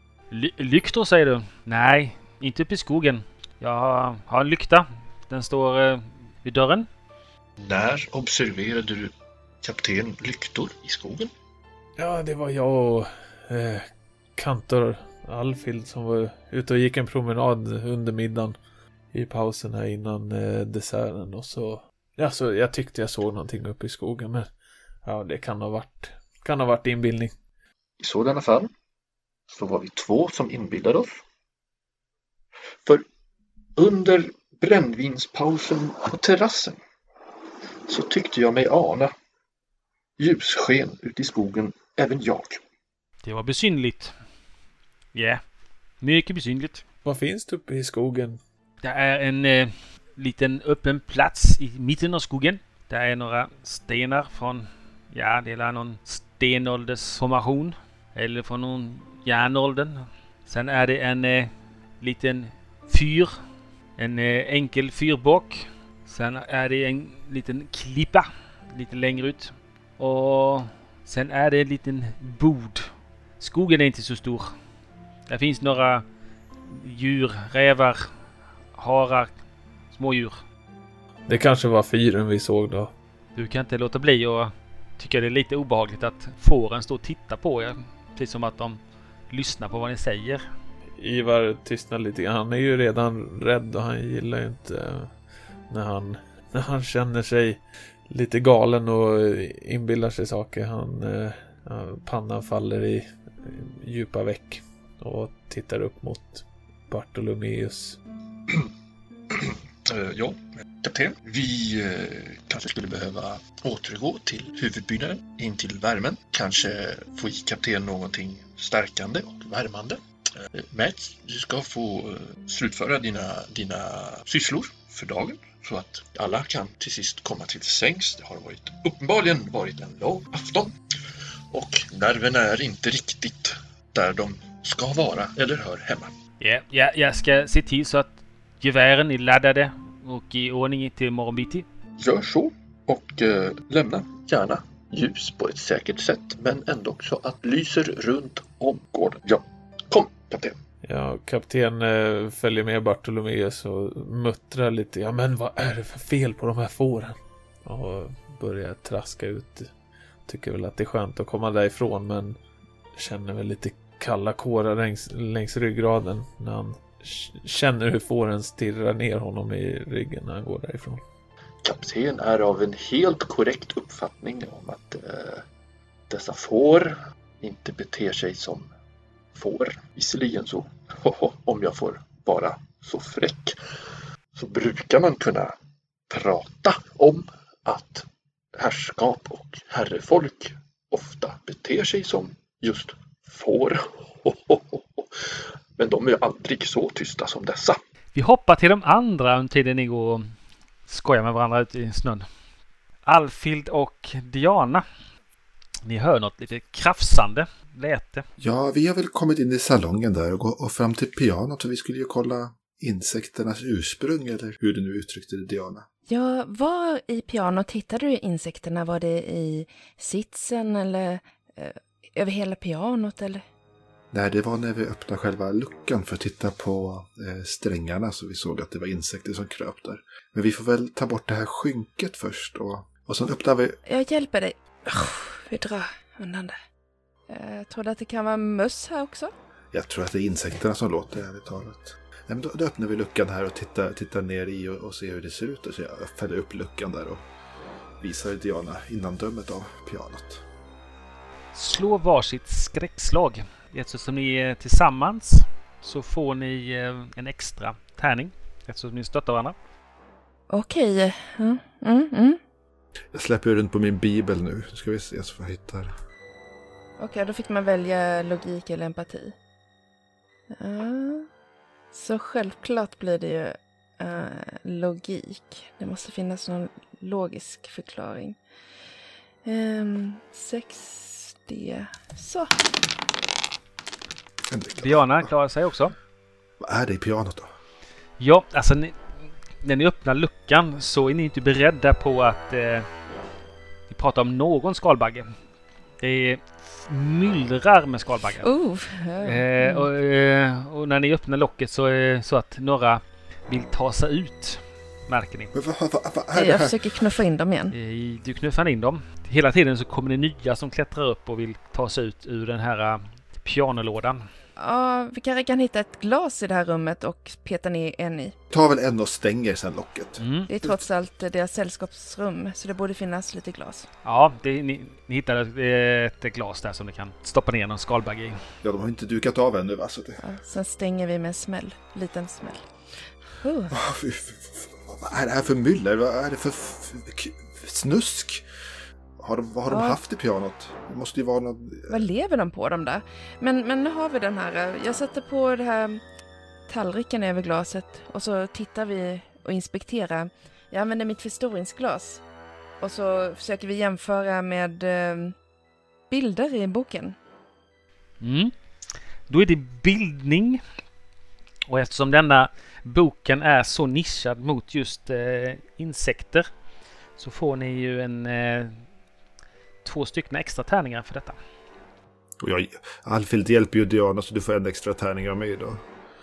Ly- lyktor säger du? Nej, inte uppe i skogen. Jag har, har en lykta. Den står eh, vid dörren. När observerade du kapten Lyktor i skogen? Ja, det var jag och eh, kantor Alfild som var ute och gick en promenad under middagen i pausen här innan eh, desserten och så Ja, så jag tyckte jag såg någonting uppe i skogen men ja, det kan ha varit kan ha varit inbildning. I sådana fall så var vi två som inbillade oss. För under brännvinspausen på terrassen så tyckte jag mig ana ljussken ute i skogen, även jag. Det var besynligt. Ja, mycket besynligt. Vad finns det uppe i skogen? Det är en eh, liten öppen plats i mitten av skogen. Det är några stenar från, ja, det är någon stenåldersformation. Eller från någon järnåldern. Sen är det en eh, liten fyr. En eh, enkel fyrbock. Sen är det en liten klippa lite längre ut. Och sen är det en liten bod. Skogen är inte så stor. Det finns några djur, rävar, harar, smådjur. Det kanske var fyren vi såg då. Du kan inte låta bli och tycka det är lite obehagligt att fåren står och tittar på er. Precis som att de lyssnar på vad ni säger. Ivar tystnar lite grann. Han är ju redan rädd och han gillar ju inte eh, när han, när han känner sig lite galen och inbillar sig saker. Han, eh, pannan faller i, i djupa veck och tittar upp mot Bartolomeus. Uh, eh, ja, kapten. Vi uh, kanske skulle behöva återgå till huvudbyggnaden, in till värmen. Kanske få i kapten någonting stärkande och värmande. Eh, uh, Matt, du ska få slutföra dina, dina sysslor för dagen. så att alla kan till sist komma till sängs. Det har varit, uppenbarligen varit en lång afton och nerverna är inte riktigt där de ska vara eller hör hemma. Ja, ja, jag ska se till så att gevären är laddade och i ordning till morgonbitti. Gör så och eh, lämna gärna ljus på ett säkert sätt men ändå också att lyser runt om gården. Ja, kom kapten. Ja, kapten eh, följer med Bartolomeus och muttrar lite. Ja, men vad är det för fel på de här fåren? Och börjar traska ut. Tycker väl att det är skönt att komma därifrån, men känner väl lite kalla kårar längs, längs ryggraden när han känner hur fåren stirrar ner honom i ryggen när han går därifrån. Kapten är av en helt korrekt uppfattning om att eh, dessa får inte beter sig som får. Visserligen så, om jag får vara så fräck, så brukar man kunna prata om att herrskap och herrefolk ofta beter sig som just får. Men de är aldrig så tysta som dessa. Vi hoppar till de andra under tiden ni går och skojar med varandra ute i snön. Alfild och Diana. Ni hör något lite krafsande läte. Ja, vi har väl kommit in i salongen där och, gå, och fram till pianot. Vi skulle ju kolla insekternas ursprung, eller hur du nu uttryckte det, Diana. Ja, var i pianot hittade du insekterna? Var det i sitsen eller eh, över hela pianot eller? Nej, det var när vi öppnade själva luckan för att titta på eh, strängarna så vi såg att det var insekter som kröp där. Men vi får väl ta bort det här skynket först och, och sen öppnar vi... Jag hjälper dig. Vi drar undan det. Jag trodde att det kan vara möss här också. Jag tror att det är insekterna som låter, ärligt talat. Nej, men då, då öppnar vi luckan här och tittar, tittar ner i och, och ser hur det ser ut. Så jag fäller upp luckan där och visar Diana innandömet av pianot. Slå varsitt skräckslag. Eftersom ni är tillsammans så får ni eh, en extra tärning. Eftersom ni stöttar varandra. Okej. Mm, mm, mm. Jag släpper runt på min bibel nu. Nu ska vi se så jag hittar. Okej, då fick man välja logik eller empati. Ja. Så självklart blir det ju eh, logik. Det måste finnas någon logisk förklaring. Um, 6D. Så. Diana klarar sig också. Vad är det i pianot då? Ja, alltså ni, när ni öppnar luckan så är ni inte beredda på att eh, vi pratar om någon skalbagge. Det myllrar med skalbaggar. Oh. Eh, och, eh, och när ni öppnar locket så är det så att några vill ta sig ut. Märker ni. Men vad, vad, vad, vad är det Jag försöker knuffa in dem igen. Eh, Du knuffar in dem. Hela tiden så kommer det nya som klättrar upp och vill ta sig ut ur den här eh, pianolodan. Ja, vi kanske kan hitta ett glas i det här rummet och peta ner en i. Ta väl en och stänger sen locket. Mm. Det är trots allt deras sällskapsrum, så det borde finnas lite glas. Ja, det, ni, ni hittade ett, ett glas där som ni kan stoppa ner någon skalbagge i. Ja, de har inte dukat av ännu va? Så det... Ja, sen stänger vi med en smäll. Liten smäll. Oh. Ah, fy- fy- fy- Vad är det här för myller? Vad är det för snusk? Har de, vad har de Ja. haft i pianot? Det måste ju vara något... Vad lever de på de där? Men, men nu har vi den här. eh, Jag sätter på det här tallriken över glaset och så tittar vi och inspekterar. Jag använder mitt förstoringsglas. Och så försöker vi jämföra med eh, bilder i boken. Mm. Då är det bildning. Och eftersom denna boken är så nischad mot just eh, insekter så får ni ju en eh, två stycken extra tärningar för detta. Och jag, Alfhild hjälper ju Diana så du får en extra tärning av mig då.